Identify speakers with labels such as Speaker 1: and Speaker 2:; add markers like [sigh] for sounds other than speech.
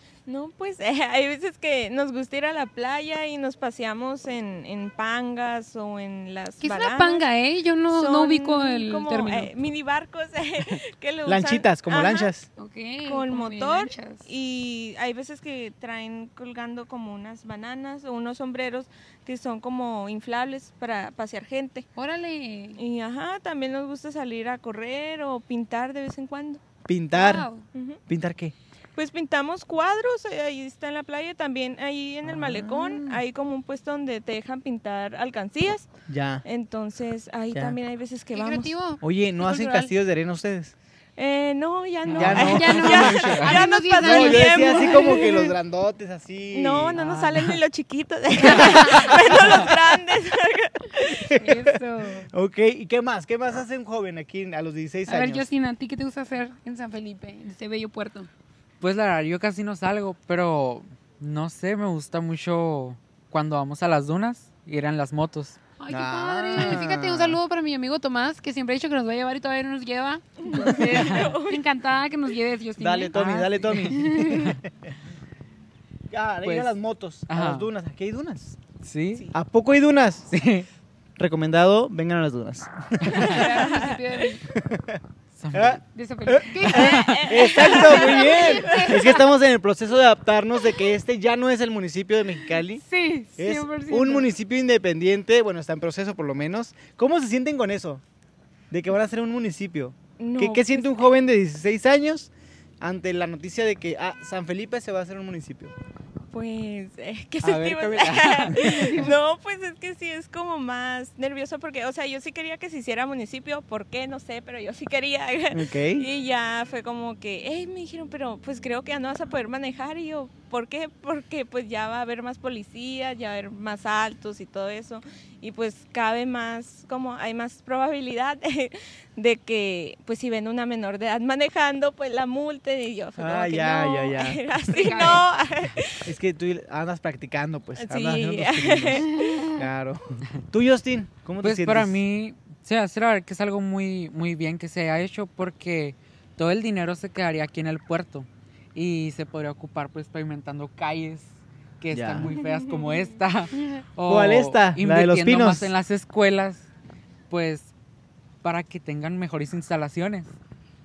Speaker 1: No, pues [laughs] eh, hay veces que nos gusta ir a la playa y nos paseamos en, en pangas o en las
Speaker 2: ¿Qué es una
Speaker 1: baranas.
Speaker 2: panga, eh? Yo no, no
Speaker 1: Son
Speaker 2: ubico el
Speaker 1: como,
Speaker 2: término.
Speaker 1: eh, mini barcos [laughs] eh, que lo usan-
Speaker 3: Lanchitas, como
Speaker 1: Ajá,
Speaker 3: lanchas.
Speaker 2: Ok,
Speaker 1: Con
Speaker 2: como
Speaker 1: motor
Speaker 2: lanchas.
Speaker 1: Y hay veces que traen colgando como unas bananas o unos sombreros que son como inflables para pasear gente.
Speaker 2: Órale.
Speaker 1: Y ajá, también nos gusta salir a correr o pintar de vez en cuando.
Speaker 3: Pintar.
Speaker 2: Wow.
Speaker 1: Ujú.
Speaker 3: ¿Pintar qué?
Speaker 1: Pues pintamos cuadros, eh, ahí está en la playa también, ahí en el malecón,
Speaker 3: Ah.
Speaker 1: hay como un puesto donde te dejan pintar alcancías,
Speaker 3: Ya.
Speaker 1: entonces ahí
Speaker 3: Ya.
Speaker 1: también hay veces que
Speaker 2: Qué
Speaker 1: vamos.
Speaker 2: creativo.
Speaker 3: Oye, ¿no
Speaker 2: Qué
Speaker 3: hacen
Speaker 2: cultural.
Speaker 3: castillos de arena ustedes?
Speaker 1: Eh, no, [laughs] ya no.
Speaker 3: [laughs] Ya no.
Speaker 2: Ya no.
Speaker 1: ya,
Speaker 2: Hace
Speaker 1: ya
Speaker 2: unos
Speaker 1: nos
Speaker 2: 10
Speaker 1: pasó
Speaker 2: años.
Speaker 1: el
Speaker 3: yo decía
Speaker 1: tiempo.
Speaker 3: así como que los grandotes, así.
Speaker 1: No, no nos
Speaker 3: Ah.
Speaker 1: salen ni los chiquitos, [laughs] menos los grandes.
Speaker 2: [laughs] Eso.
Speaker 3: Ok, ¿y qué más? ¿Qué más hace un joven aquí a los 16
Speaker 2: A
Speaker 3: años?
Speaker 2: ver, Justin, ¿a ti qué te gusta hacer en San Felipe, en este bello puerto?
Speaker 4: Pues la verdad, yo casi no salgo, pero no sé, me gusta mucho cuando vamos a las dunas, ir en las motos.
Speaker 2: Ay, qué
Speaker 3: Ah.
Speaker 2: padre. Fíjate, un saludo para mi amigo Tomás, que siempre ha dicho que nos va a llevar y todavía no nos lleva. [laughs] Entonces, encantada que nos lleves, Justin.
Speaker 3: Dale,
Speaker 2: ¿eh?
Speaker 3: Tommy,
Speaker 4: Ah,
Speaker 3: dale, [laughs]
Speaker 4: sí.
Speaker 3: Tommy. Ya, ir a
Speaker 4: Pues,
Speaker 3: las motos, a
Speaker 4: ajá.
Speaker 3: las dunas. Aquí hay dunas.
Speaker 4: ¿Sí?
Speaker 3: ¿A poco hay dunas?
Speaker 4: [laughs] Sí.
Speaker 3: Recomendado, vengan a las dunas.
Speaker 2: Al municipio de-
Speaker 4: San-
Speaker 3: Ah,
Speaker 2: de San Felipe. ¿Qué?
Speaker 3: [laughs] Exacto, muy
Speaker 2: [laughs]
Speaker 3: bien. Es que estamos en el proceso de adaptarnos de que este ya no es el municipio de Mexicali.
Speaker 2: Sí,
Speaker 3: Es
Speaker 2: 100%.
Speaker 3: un municipio independiente, bueno, está en proceso por lo menos. ¿Cómo se sienten con eso? De que van a ser un municipio.
Speaker 1: No,
Speaker 3: ¿Qué, qué siente un joven de 16 años ante la noticia de que ah, San Felipe se va a hacer un [laughs] municipio?
Speaker 1: Pues, eh, ¿qué
Speaker 4: A ver,
Speaker 1: sentimos? [laughs] no, pues es que sí es como más nervioso porque, o sea, yo sí quería que se hiciera municipio, ¿por qué? No sé, pero yo sí quería.
Speaker 3: Ok.
Speaker 1: Y ya fue como que, hey, me dijeron, pero pues creo que ya no vas a poder manejar. Y yo, ¿Por qué? Porque pues ya va a haber más policías, ya va a haber más altos y todo eso. Y pues cabe más, como hay más probabilidad de, de que pues si ven una menor de edad manejando, pues la multen y yo. fue como
Speaker 3: Ah,
Speaker 1: que
Speaker 3: ya,
Speaker 1: no,
Speaker 3: ya,
Speaker 1: [laughs]
Speaker 3: ya.
Speaker 1: Así no.
Speaker 3: Es que tú andas practicando, pues. andas
Speaker 1: Sí.
Speaker 2: [laughs]
Speaker 3: haciendo tus pininos. Claro. Tú, Justin, ¿cómo te
Speaker 4: Pues
Speaker 3: sientes?
Speaker 4: para mí, se hace la verdad que es algo muy, muy bien que se haya hecho porque todo el dinero se quedaría aquí en el puerto y se podría ocupar pues pavimentando calles que
Speaker 3: Ya.
Speaker 4: están muy feas como esta. o
Speaker 3: ¿Cuál esta? La de los
Speaker 4: invirtiendo
Speaker 3: pinos.
Speaker 4: más en las escuelas, pues para que tengan mejores instalaciones.